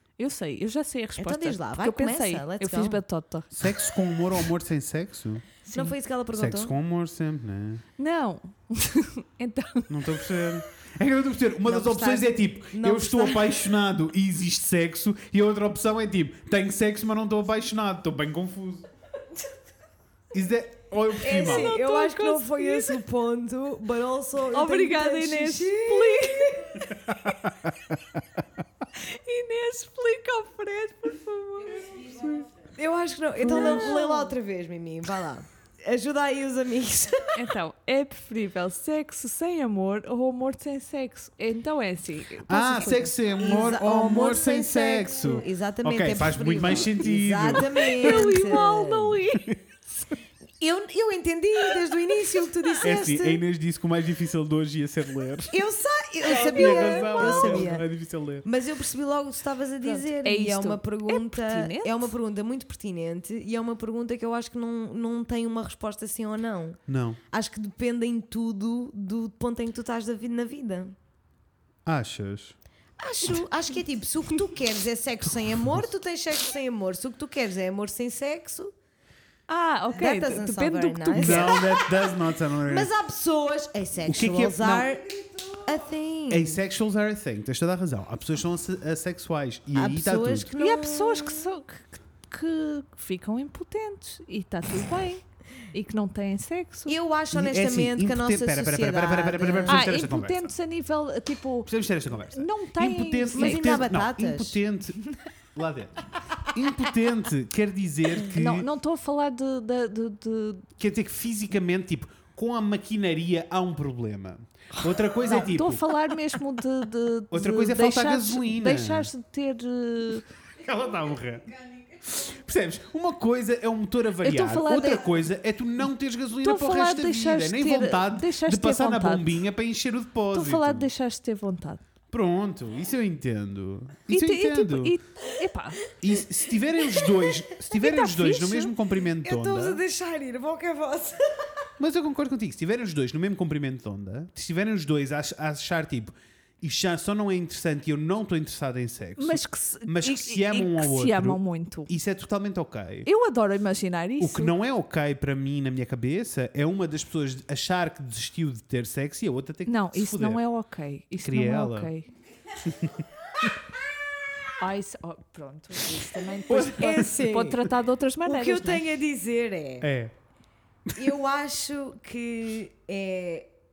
Eu sei, eu já sei a resposta. diz lá, porque vai, eu pensei, começa, let's eu fiz go. batota. Sexo com amor ou amor sem sexo? Não foi isso que ela perguntou? Sexo com amor sempre, né? Não. então, Não estou a perceber. É que eu não estou a perceber. Uma Não das opções gostaste? é tipo, Não eu estou gostaste? apaixonado e existe sexo. E a outra opção é tipo, tenho sexo, mas não estou apaixonado. Estou bem confuso. Is that... Ou eu É prefiro assim, mal. eu acho que não foi esse o ponto, but also. eu tenho obrigada tanto Inês. xixi. Please. Inês, explica ao Fred, por favor. Eu acho que não. Então não. lê lá outra vez, Mimi, vá lá. Ajuda aí os amigos. Então, é preferível sexo sem amor ou amor sem sexo? Então é assim. posso Ah, explicar? sexo sem amor oh, ou amor sem sexo. Exatamente. Ok, é faz muito preferível. mais sentido. Exatamente. Eu li mal, não li. Eu, eu entendi desde o início o que tu É assim, disseste. a Inês disse que o mais difícil de hoje ia ser ler. eu, sa eu Tinha sabia. razão, Eu É o sabia. mais difícil de ler. Mas eu percebi logo o que estavas a dizer. é e é isto. uma pergunta. é pertinente? uma pergunta muito pertinente e é uma pergunta que eu acho que não, não tem uma resposta sim ou não. Não. Acho que depende em tudo do ponto em que tu estás da vi- na vida. Achas? Acho, acho que é tipo, se o que tu queres é sexo sem amor, tu tens sexo sem amor. Se o que tu queres é amor sem sexo, Ah, ok. That doesn't sound Depende do very que tu nice. Não, that does not sound right. mas há pessoas. Asexuals é Não. É are a thing. assim, Asexuals are a thing, tens toda a razão. Há pessoas que são asse- assexuais e Há aí está tudo. pessoas que não. E há pessoas que, são- que, que ficam impotentes e está tudo bem. e que não têm sexo. Eu acho E é assim, honestamente que impotente- a nossa pera, pera, sociedade. pera, pera, pera, pera, pera, pera. ah, precisamos ter esta conversa. impotentes a nível, tipo, Precisamos ter esta conversa. não têm impotente, Mas ainda há impotente- não, batatas? impotente. Lá dentro. Impotente quer dizer que. Não, não estou a falar de, de, de, de- Quer dizer que fisicamente, tipo, com a maquinaria há um problema. Outra coisa é tipo. Estou a falar mesmo de. de- Outra de coisa é faltar deixares- gasolina. Deixares de ter. eh, Ela está a morrer. Percebes? Uma coisa é um motor Eu estou a avariado, falar outra de- coisa é tu não teres gasolina Estou a para o falar resto de da vida, deixares nem ter- vontade deixares de ter passar na vontade. bombinha para encher o depósito. Estou a falar de deixares de ter vontade. Pronto, isso eu entendo. Isso ti- eu entendo. tipo, e- epá, E se se tiverem os dois, se tiverem tá os dois no fixe. mesmo comprimento de Ah, Eu estou-vos a onda, deixar ir, bom que é vossa. mas eu concordo contigo, se tiverem os dois no mesmo comprimento de onda, se tiverem os dois a, ach- a achar tipo, isto já só não é interessante e eu não estou interessado em sexo, mas que se, Mas e- que se e- e amam um que ao se outro. amam muito. isso é totalmente ok. Eu adoro imaginar isso. O que não é ok para mim, na minha cabeça, é uma das pessoas achar que desistiu de ter sexo e a outra ter que Não, se isso foder. não é ok. Isso Queria não é ela. ok. Ah, isso, oh, pronto, isso também depois É pode, assim, pode tratar de outras O maneiras. que eu não é? tenho a dizer é. É. Eu acho que é.